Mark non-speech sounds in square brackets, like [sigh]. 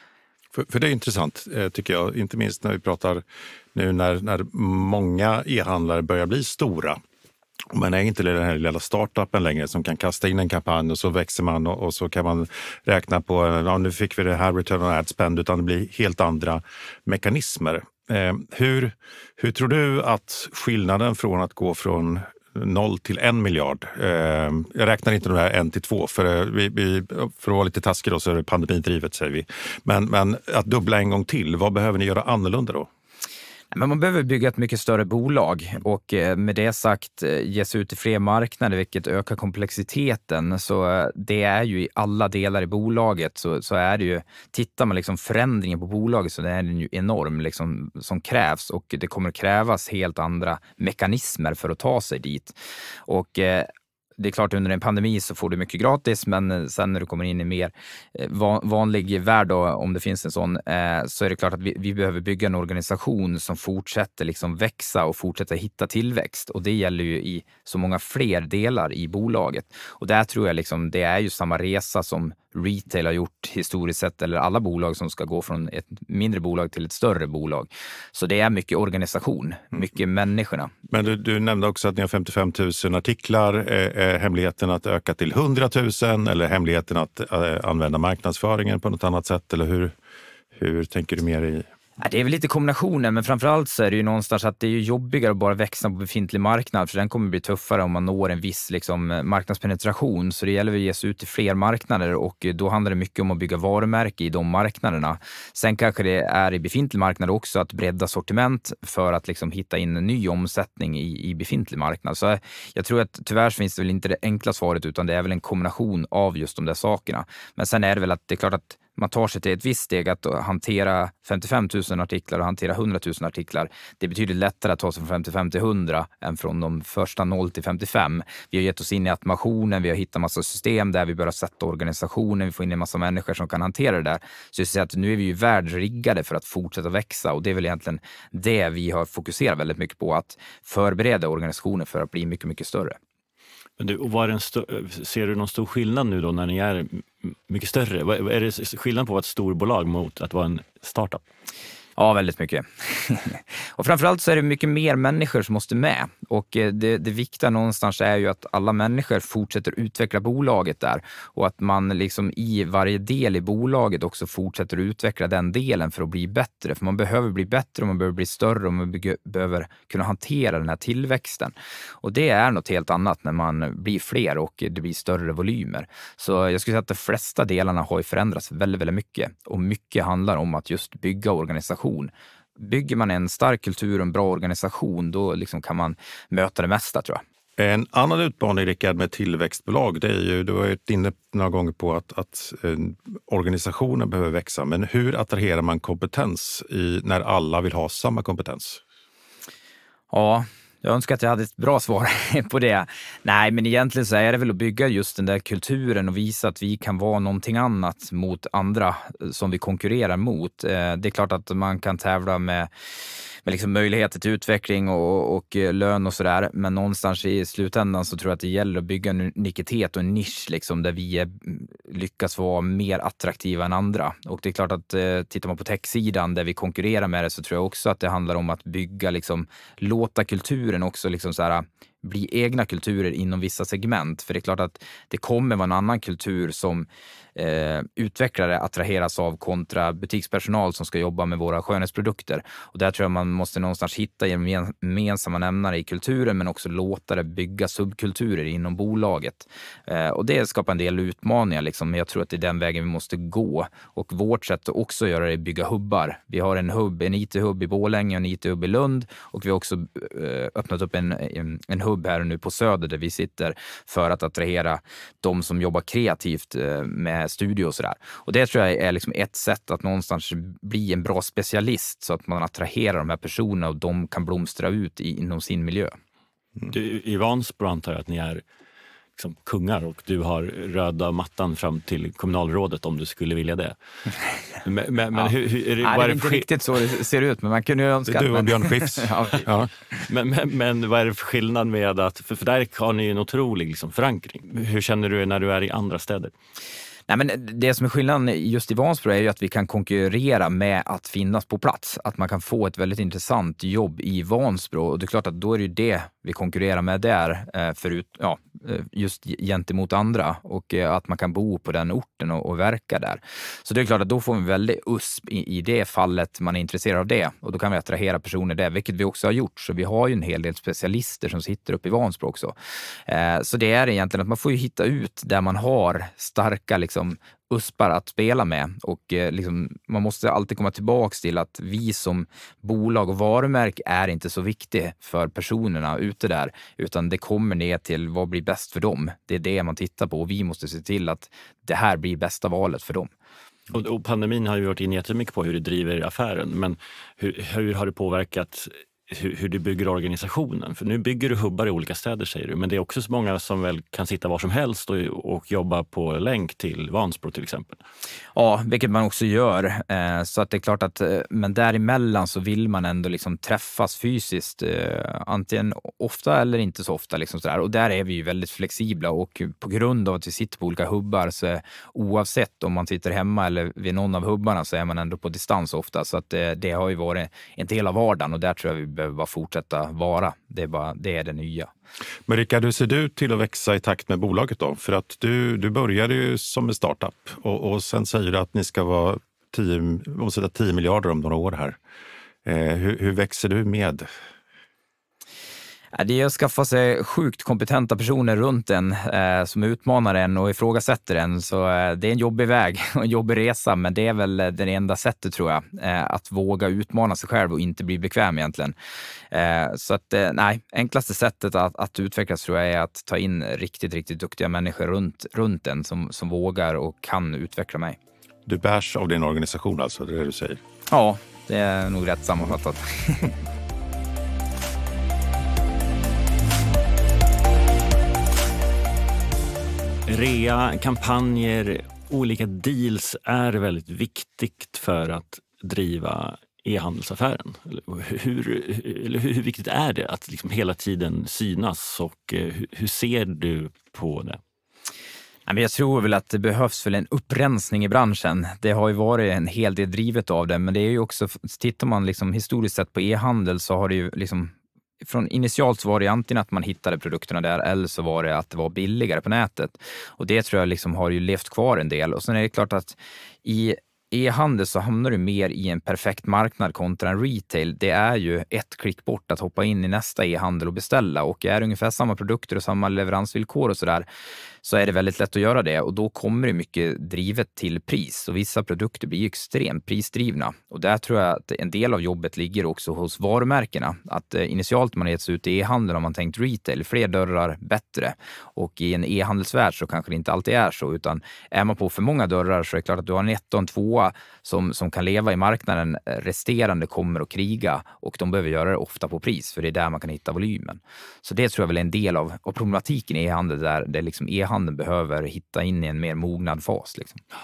För, för det är intressant, eh, tycker jag. Inte minst när vi pratar nu när, när många e-handlare börjar bli stora. Man är inte den här lilla startupen längre som kan kasta in en kampanj och så växer man och, och så kan man räkna på, ja, nu fick vi det här return on ad spend, utan det blir helt andra mekanismer. Eh, hur, hur tror du att skillnaden från att gå från noll till en miljard. Ehm, jag räknar inte de här en till två, för, eh, vi, vi, för att vara lite taskig då, så är det pandemidrivet säger vi. Men, men att dubbla en gång till, vad behöver ni göra annorlunda då? Men man behöver bygga ett mycket större bolag och eh, med det sagt eh, ge sig ut i fler marknader, vilket ökar komplexiteten. Så eh, det är ju i alla delar i bolaget så, så är det ju, tittar man liksom förändringen på bolaget så är den ju enorm liksom, som krävs och det kommer krävas helt andra mekanismer för att ta sig dit. Och det är klart under en pandemi så får du mycket gratis, men eh, sen när du kommer in i mer eh, vanlig värld, då, om det finns en sån, eh, så är det klart att vi, vi behöver bygga en organisation som fortsätter liksom växa och fortsätter hitta tillväxt. Och det gäller ju i så många fler delar i bolaget. Och där tror jag liksom, det är ju samma resa som retail har gjort historiskt sett, eller alla bolag som ska gå från ett mindre bolag till ett större bolag. Så det är mycket organisation, mycket människorna. Men du, du nämnde också att ni har 55 000 artiklar. Är, hemligheten att öka till 100 000 eller hemligheten att eh, använda marknadsföringen på något annat sätt? Eller hur, hur tänker du mer i det är väl lite kombinationen, men framförallt så är det ju någonstans att det är jobbigare att bara växa på befintlig marknad, för den kommer bli tuffare om man når en viss liksom, eh, marknadspenetration. Så det gäller att ge sig ut till fler marknader och eh, då handlar det mycket om att bygga varumärke i de marknaderna. Sen kanske det är i befintlig marknad också att bredda sortiment för att liksom hitta in en ny omsättning i, i befintlig marknad. Så eh, jag tror att tyvärr finns det väl inte det enkla svaret, utan det är väl en kombination av just de där sakerna. Men sen är det väl att det är klart att man tar sig till ett visst steg att eh, hantera 55 000 artiklar och hantera 100 000 artiklar. Det är betydligt lättare att ta sig från 55 till 100 än från de första 0 till 55. Vi har gett oss in i automationen, vi har hittat massa system där vi börjar sätta organisationen, vi får in en massa människor som kan hantera det där. Så jag säger att nu är vi ju världsriggade för att fortsätta växa och det är väl egentligen det vi har fokuserat väldigt mycket på, att förbereda organisationen för att bli mycket, mycket större. Men du, och var en ser du någon stor skillnad nu då när ni är mycket större? Är det skillnad på att vara ett storbolag mot att vara en startup? Ja, väldigt mycket. [laughs] och framförallt så är det mycket mer människor som måste med. Och eh, det, det viktiga någonstans är ju att alla människor fortsätter utveckla bolaget där och att man liksom i varje del i bolaget också fortsätter utveckla den delen för att bli bättre. För man behöver bli bättre och man behöver bli större och man behöver kunna hantera den här tillväxten. Och det är något helt annat när man blir fler och det blir större volymer. Så jag skulle säga att de flesta delarna har ju förändrats väldigt, väldigt mycket och mycket handlar om att just bygga organisationer organisation. Bygger man en stark kultur och en bra organisation, då liksom kan man möta det mesta tror jag. En annan utmaning Rickard med tillväxtbolag, det är ju, du har varit inne några gånger på att, att eh, organisationen behöver växa. Men hur attraherar man kompetens i, när alla vill ha samma kompetens? Ja, jag önskar att jag hade ett bra svar [laughs] på det. Nej, men egentligen så är det väl att bygga just den där kulturen och visa att vi kan vara någonting annat mot andra eh, som vi konkurrerar mot. Eh, det är klart att man kan tävla med med liksom möjligheter till utveckling och, och eh, lön och sådär. Men någonstans i slutändan så tror jag att det gäller att bygga en unikitet och en nisch liksom, där vi är, mm, lyckas vara mer attraktiva än andra. Och det är klart att eh, tittar man på techsidan där vi konkurrerar med det så tror jag också att det handlar om att bygga, liksom, låta kulturen också liksom så här, bli egna kulturer inom vissa segment. För det är klart att det kommer vara en annan kultur som eh, utvecklare attraheras av kontra butikspersonal som ska jobba med våra skönhetsprodukter. Och där tror jag man måste någonstans hitta gemensamma nämnare i kulturen men också låta det bygga subkulturer inom bolaget. Eh, och det skapar en del utmaningar, liksom, men jag tror att det är den vägen vi måste gå. Och vårt sätt att också göra det är att bygga hubbar. Vi har en hubb, en IT-hubb i Borlänge och en IT-hubb i Lund och vi har också eh, öppnat upp en, en, en hubb här nu på Söder där vi sitter för att attrahera de som jobbar kreativt eh, med studio och sådär. Och det tror jag är liksom ett sätt att någonstans bli en bra specialist så att man attraherar de här personerna och de kan blomstra ut i, inom sin miljö. Du, I Vansbro antar jag att ni är liksom kungar och du har röda mattan fram till kommunalrådet om du skulle vilja det. [laughs] Men, men, men ja. hur, hur, är det, Nej, det är inte riktigt så det ser ut, men man kunde ju önska... Det är du och Björn Skifs. [laughs] ja. ja. Men, men, men vad är det för skillnad med att... För, för där har ni en otrolig liksom, förankring. Hur känner du när du är i andra städer? Nej, men det som är skillnaden just i Vansbro är ju att vi kan konkurrera med att finnas på plats. Att man kan få ett väldigt intressant jobb i Vansbro. Och det är klart att då är det ju det vi konkurrerar med där, eh, förut, ja, Eh, just gentemot andra. Och eh, att man kan bo på den orten och, och verka där. Så det är klart att då får vi en väldig USP i, i det fallet man är intresserad av det. Och då kan vi attrahera personer där, vilket vi också har gjort. Så vi har ju en hel del specialister som sitter uppe i Vansbro också. Eh, så det är egentligen att man får ju hitta ut där man har starka liksom uspar att spela med. Och eh, liksom, man måste alltid komma tillbaks till att vi som bolag och varumärke är inte så viktigt för personerna ute där, utan det kommer ner till vad blir bäst för dem. Det är det man tittar på och vi måste se till att det här blir bästa valet för dem. Och, och pandemin har ju varit in jättemycket på hur det driver affären, men hur, hur har det påverkat hur, hur, du bygger organisationen. För nu bygger du hubbar i olika städer säger du, men det är också så många som väl kan sitta var som helst och, och jobba på länk till Vansbro till exempel. Ja, vilket man också gör. Eh, så att det är klart att, eh, men däremellan så vill man ändå liksom träffas fysiskt. Eh, antingen ofta eller inte så ofta. Liksom sådär. Och där är vi ju väldigt flexibla och på grund av att vi sitter på olika hubbar så oavsett om man sitter hemma eller vid någon av hubbarna så är man ändå på distans ofta. Så att det, det har ju varit en del av vardagen och där tror jag vi behöver bara fortsätta vara. Det är, bara, det, är det nya. Men Rickard, hur ser du till att växa i takt med bolaget då? För att du, du började ju som en startup och, och sen säger du att ni ska vara 10, omsätta 10 miljarder om några år här. Eh, hur, hur växer du med? Det är att skaffa sig sjukt kompetenta personer runt en eh, som utmanar en och ifrågasätter en. Så eh, det är en jobbig väg [laughs] och en jobbig resa, men det är väl det enda sättet tror jag. Eh, att våga utmana sig själv och inte bli bekväm egentligen. Eh, så att eh, nej, enklaste sättet att, att, utvecklas tror jag är att ta in riktigt, riktigt duktiga människor runt, runt en som, som vågar och kan utveckla mig. Du bärs av din organisation alltså, det är det du säger? Ja, det är nog rätt sammanfattat. [laughs] Rea, kampanjer, olika deals är väldigt viktigt för att driva e-handelsaffären. Hur, hur, hur viktigt är det att liksom hela tiden synas och eh, hur, hur ser du på det? Jag tror väl att det behövs väl en upprensning i branschen. Det har ju varit en hel del drivet av det, men det är ju också, tittar man liksom historiskt sett på e-handel så har det ju liksom från initialt så var det antingen att man hittade produkterna där eller så var det att det var billigare på nätet. Och det tror jag liksom har ju levt kvar en del. Och sen är det klart att i e-handel så hamnar du mer i en perfekt marknad kontra en retail. Det är ju ett klick bort att hoppa in i nästa e-handel och beställa och är det ungefär samma produkter och samma leveransvillkor och så där så är det väldigt lätt att göra det och då kommer det mycket drivet till pris och vissa produkter blir extremt prisdrivna. Och där tror jag att en del av jobbet ligger också hos varumärkena. Att eh, initialt man sig ut i e-handeln har man tänkt retail, fler dörrar, bättre. Och i en e-handelsvärld så kanske det inte alltid är så, utan är man på för många dörrar så är det klart att du har en etta och en tvåa som, som kan leva i marknaden. Eh, resterande kommer att kriga och de behöver göra det ofta på pris, för det är där man kan hitta volymen. Så det tror jag väl är en del av, av problematiken i e-handel, där det liksom e handeln behöver hitta in i en mer mognad fas. Liksom.